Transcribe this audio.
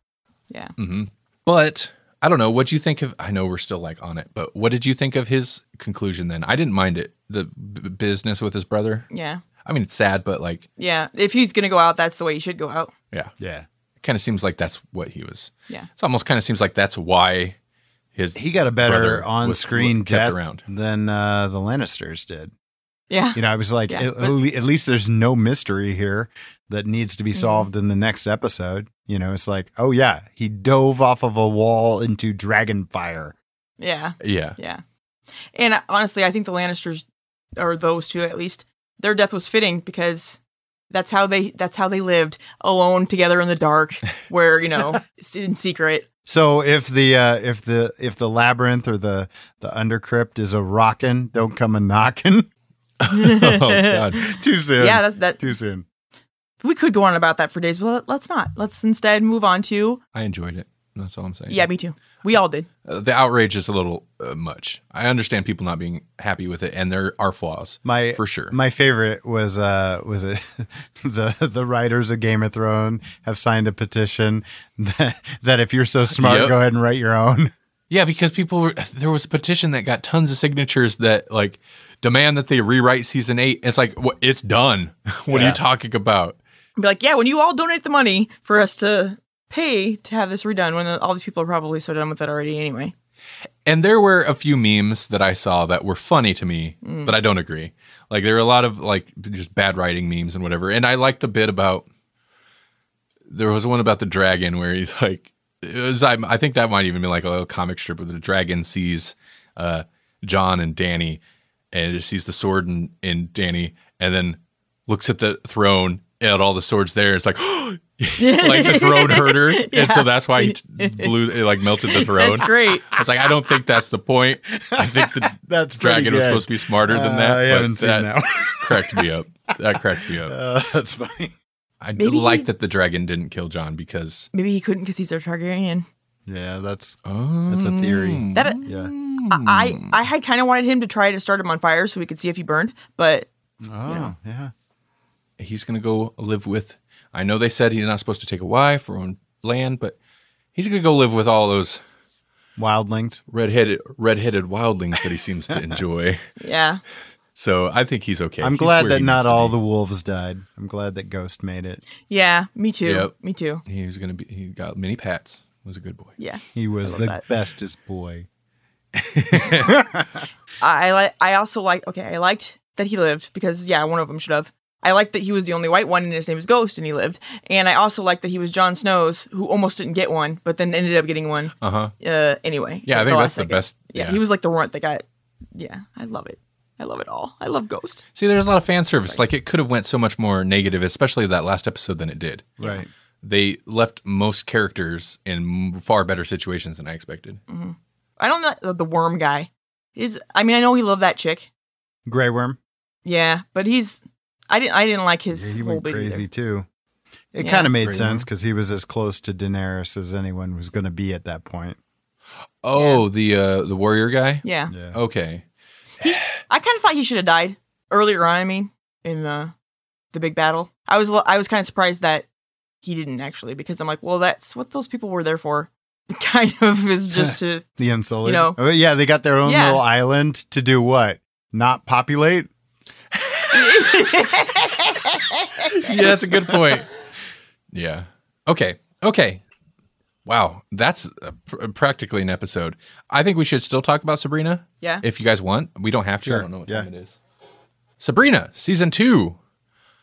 But I don't know. What do you think of? I know we're still like on it, but what did you think of his conclusion then? I didn't mind it. The b- business with his brother. Yeah. I mean, it's sad, but like, Yeah. If he's going to go out, that's the way he should go out. yeah, Yeah. it kind of seems like that's what he was. Yeah. It's almost kind of seems like that's why his He got a better brother on-screen was kept death around. than uh, the Lannisters did. Yeah. You know, I was like, Yeah, at, but- le- at least there's no mystery here that needs to be Mm-hmm. solved in the next episode. You know, it's like, oh yeah, he dove off of a wall into dragon fire. Yeah. Yeah. Yeah. And I- honestly, I think the Lannisters or those two at least, their death was fitting because that's how they that's how they lived alone together in the dark where, you know, s- in secret. So if the uh, if the if the labyrinth or the the undercrypt is a rockin', don't come a knockin'. Oh god. Too soon. Yeah, that's that too soon. we could go on about that for days, but let- let's not. Let's instead move on to I enjoyed it. That's all I'm saying. Yeah, me too. We all did. Uh, the outrage is a little uh, much. I understand people not being happy with it, and there are flaws My for sure. my favorite was uh was it the the writers of Game of Thrones have signed a petition that, that if you're so smart, Yep. go ahead and write your own. yeah, because people were, there was a petition that got tons of signatures that like demand that they rewrite season eight. It's like what it's done. what are Yeah. you talking about? Be like, yeah, when you all donate the money for us to pay to have this redone, when all these people are probably so done with it already anyway. And there were a few memes that I saw that were funny to me, Mm. but I don't agree. Like there were a lot of like just bad writing memes and whatever. And I liked the bit about there was one about the dragon where he's like, it was, I, I think that might even be like a little comic strip where the dragon sees uh, John and Danny, and it just sees the sword in, in Danny, and then looks at the throne at all the swords there. It's like. like the throne herder, and so Yeah. that's why he t- blew, it like melted the throne. That's great. I was like, I don't think that's the point. I think the That's pretty dragon was good. supposed to be smarter than that. Uh, I but haven't seen that, that. one. cracked me up. That cracked me up. Uh, that's funny. I maybe he- like that the dragon didn't kill John because Maybe he couldn't because he's a Targaryen. Yeah, that's oh, That's a theory. That- yeah. I Mm. I had kind of wanted him to try to start him on fire so we could see if he burned, but Oh, yeah. he's gonna go live with. I know they said he's not supposed to take a wife or own land, but he's gonna go live with all those Wildlings. red-headed red-headed wildlings that he seems to enjoy. yeah, So I think he's okay. I'm He's glad where that he not needs to all be. the wolves died. I'm glad that Ghost made it. yeah, me too, Yep. me too. He was gonna be. He got many pats. Was a good boy. Yeah, He was love the that. bestest boy. I I like I also like okay, I liked that he lived because yeah, one of them should have. I liked that he was the only white one and his name was Ghost and he lived, and I also liked that he was Jon Snow's who almost didn't get one but then ended up getting one. Uh huh. Uh, anyway, Yeah, at I think last that's the second. best. Yeah, he was like the runt that got. Yeah, I love it. I love it all. I love Ghost. See, there's a lot of fan service. Like it could have went so much more negative, especially that last episode than it did. Right. They left most characters in m- far better situations than I expected. I don't know the- the worm guy. Is I mean I know he loved that chick. Grey Worm. Yeah, but he's I didn't I didn't like his Yeah, he whole went big crazy too. It Yeah. kind of made Grey sense Worm. because he was as close to Daenerys as anyone was going to be at that point. Oh, the uh the warrior guy? Yeah. Yeah. Okay. I kind of thought he should have died earlier on, I mean, in the the big battle. I was a li- I was kind of surprised that he didn't actually because I'm like, well, that's what those people were there for. Kind of is just to The Unsullied. You know. Oh, yeah, they got their own Yeah. little island to do what? Not populate? Yeah, that's a good point. yeah. Okay. Okay. Wow, that's uh, pr- practically an episode. I think we should still talk about Sabrina Yeah. if you guys want. We don't have to. I Sure, don't know what yeah. time it is. Sabrina, season two,